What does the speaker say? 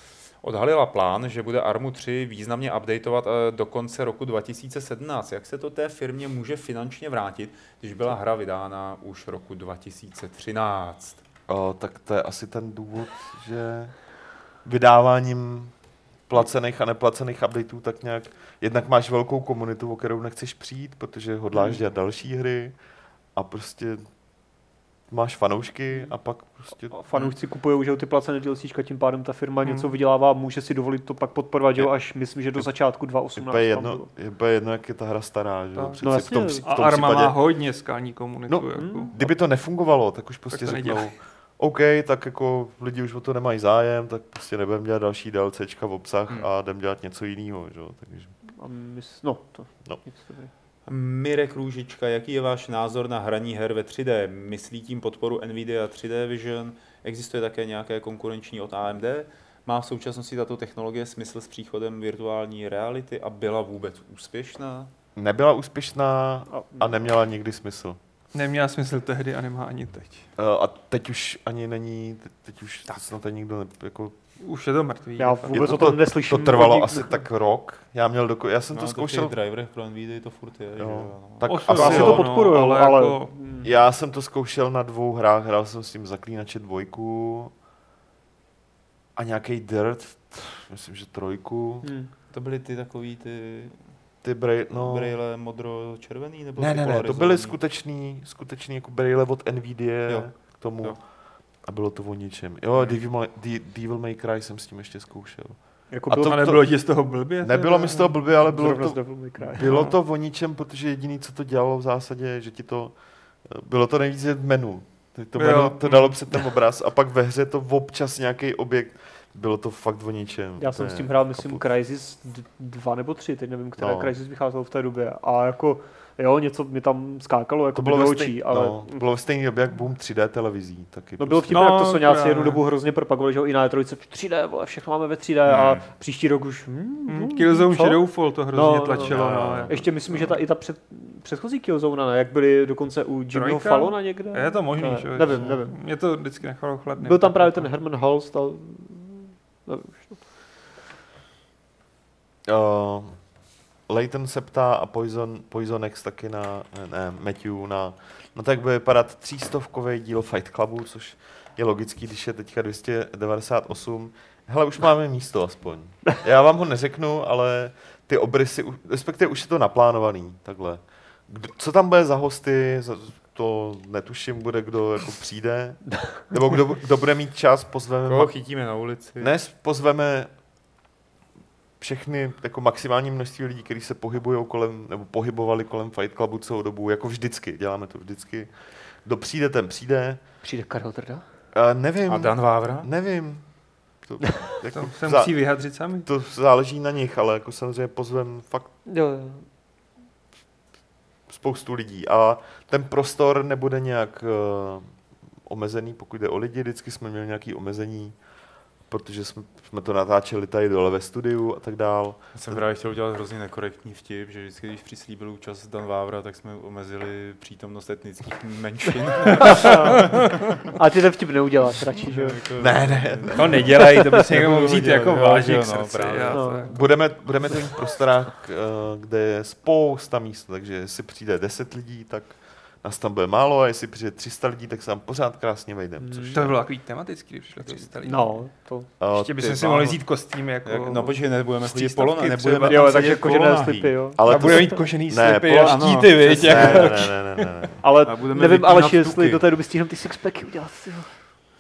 Odhalila plán, že bude Armu 3 významně updateovat eh, do konce roku 2017. Jak se to té firmě může finančně vrátit, když byla hra vydána už roku 2013? O, tak to je asi ten důvod, že vydáváním placených a neplacených updateů tak nějak, jednak máš velkou komunitu, o kterou nechceš přijít, protože hodláš dělat další hry a prostě máš fanoušky a pak prostě... A Fanoušci kupují že ty placené DLCčka, tím pádem ta firma Hmm. něco vydělává, může si dovolit to pak podporovat, jo, až myslím, že do začátku 2018. Je jedno, je jedno, jak je ta hra stará, že jo? Tak. Přece No v tom, v A tom Arma případě, má hodně skální komunitu. No, jako. kdyby to nefungovalo, tak už prostě to řeknou, nedělej. OK, tak jako lidi už o to nemají zájem, tak prostě nebudeme dělat další DLCčka v obsah Hmm. a jdem dělat něco jiného, že jo? Takže A mys... No, to No. Mirek Růžička, jaký je váš názor na hraní her ve 3D? Myslí tím podporu NVIDIA 3D Vision? Existuje také nějaké konkurenční od AMD? Má v současnosti tato technologie smysl s příchodem virtuální reality a byla vůbec úspěšná? nebyla úspěšná A, a neměla nikdy smysl. Neměla smysl tehdy a nemá ani teď. Eh, A teď už ani není, teď, teď už tak. snad to nikdo ne, jako, Už je to mrtvý. já vůbec to- o tom neslyším. to trvalo nik- asi tak rok. Já měl doko, já jsem No, to v zkoušel, těch driverech pro NVIDIA to furt je. Jo. jo, no. tak Osud, Já asi si jo, to podporuju, ale ale, ale jako- mm, Já jsem to zkoušel na dvou hrách, hrál jsem s tím Zaklínače dvojku a nějaký Dirt, myslím, že trojku. hm. To byly ty takový ty Ty brej, no. brýle modro-červený? Nebo ne, ty ne, ne, to byly skutečný, skutečný jako brýle od NVIDIA Jo. k tomu. Jo. A bylo to o ničem. Jo, Devil Devil May Cry jsem s tím ještě zkoušel. jako A byl to- A nebylo ti z toho blbě? Nebylo mi z toho blbě, ale bylo to, bylo No. to o ničem, protože jediný, co to dělalo v zásadě, že ti to, bylo to nejvíce v menu. To menu to dalo před ten obraz a pak ve hře to občas nějaký objekt, bylo to fakt o ničem. Já jsem s tím hrál, myslím, kaput. Crysis 2 nebo 3, teď nevím, která No. no. Crysis vycházelo v té době. A jako, jo, něco mi tam skákalo jako To bylo do očí, stejný, ale... no, bylo ve stejné době jak boom 3D televizí. Taky No bylo prostě. vtipné, jak to No, Soňáci právě. jednu dobu hrozně propagovali, že jo, i na E3 3D, vole, všechno máme ve 3D Hmm. a příští rok už... Hmm, Hmm, hmm, Killzone? Shadowfall to hrozně No, no, tlačilo. no, No, no. jako. Ještě myslím, že ta, i ta před, předchozí Killzone, ne? Jak byly dokonce u Jimmyho? Fallona někde? Je to možný, Ne, že? jo? Nevím, nevím. Mě to vždycky nechalo chladný. Byl tam právě ten Herman Hulst, ale... Nevím no. Uh, Leighton se ptá a Poison, Poisonex taky na, ne, Matthew na, no tak bude vypadat třístovkový díl Fight Clubu, což je logický, když je teďka 298. Hele, už máme místo aspoň. Já vám ho neřeknu, ale ty obrysy, respektive už je to naplánovaný, takhle. Kdo, co tam bude za hosty, za- to netuším, bude kdo jako přijde, nebo kdo, kdo bude mít čas, pozveme Koho chytíme na ulici? dnes pozveme všechny jako maximální množství lidí, kteří se pohybují kolem, nebo pohybovali kolem Fight Clubu celou dobu, jako vždycky, děláme to vždycky. Kdo přijde, ten přijde. Přijde Karel Drda? Uh, nevím, A Dan Vávra? nevím. To, jako To se musí vyjádřit sami. to záleží na nich, ale jako samozřejmě pozvem fakt Jo, jo. Spoustu lidí. A ten prostor nebude nějak uh, omezený, pokud jde o lidi, vždycky jsme měli nějaké omezení protože jsme, jsme to natáčeli tady dole ve studiu a tak dál. Já jsem právě chtěl udělat hrozně nekorektní vtip, že vždycky, když přislíbil účast Dan Vávra, tak jsme omezili přítomnost etnických menšin. A ty ten vtip neuděláš radši, že jo? Jako- Ne, ne, ne. To nedělají, to bys někdo mohl vzít jako vážně k no, srdci. právě. já No. to- Budeme, budeme to mít v prostorách, eh, kde je spousta míst, takže jestli přijde 10 lidí, tak nás tam bude málo a jestli přijde 300 lidí, tak se tam pořád krásně vejdeme. Což, To by bylo takový tematický, když přišlo 300 lidí. No, to. eh, Ještě bychom si mohli vzít kostým jako... Jak, no počkej, nebudeme chodit polona, nebudeme Jo, takže kožené slipy, jo. Ale a to bude se- mít kožený Ne, slipy polo- a ano, štíty, viď? Ne, Jako. ne, ne, ne, ne, ne. Ale A budeme nevím, ale jestli do té doby stihnu ty sixpacky udělat.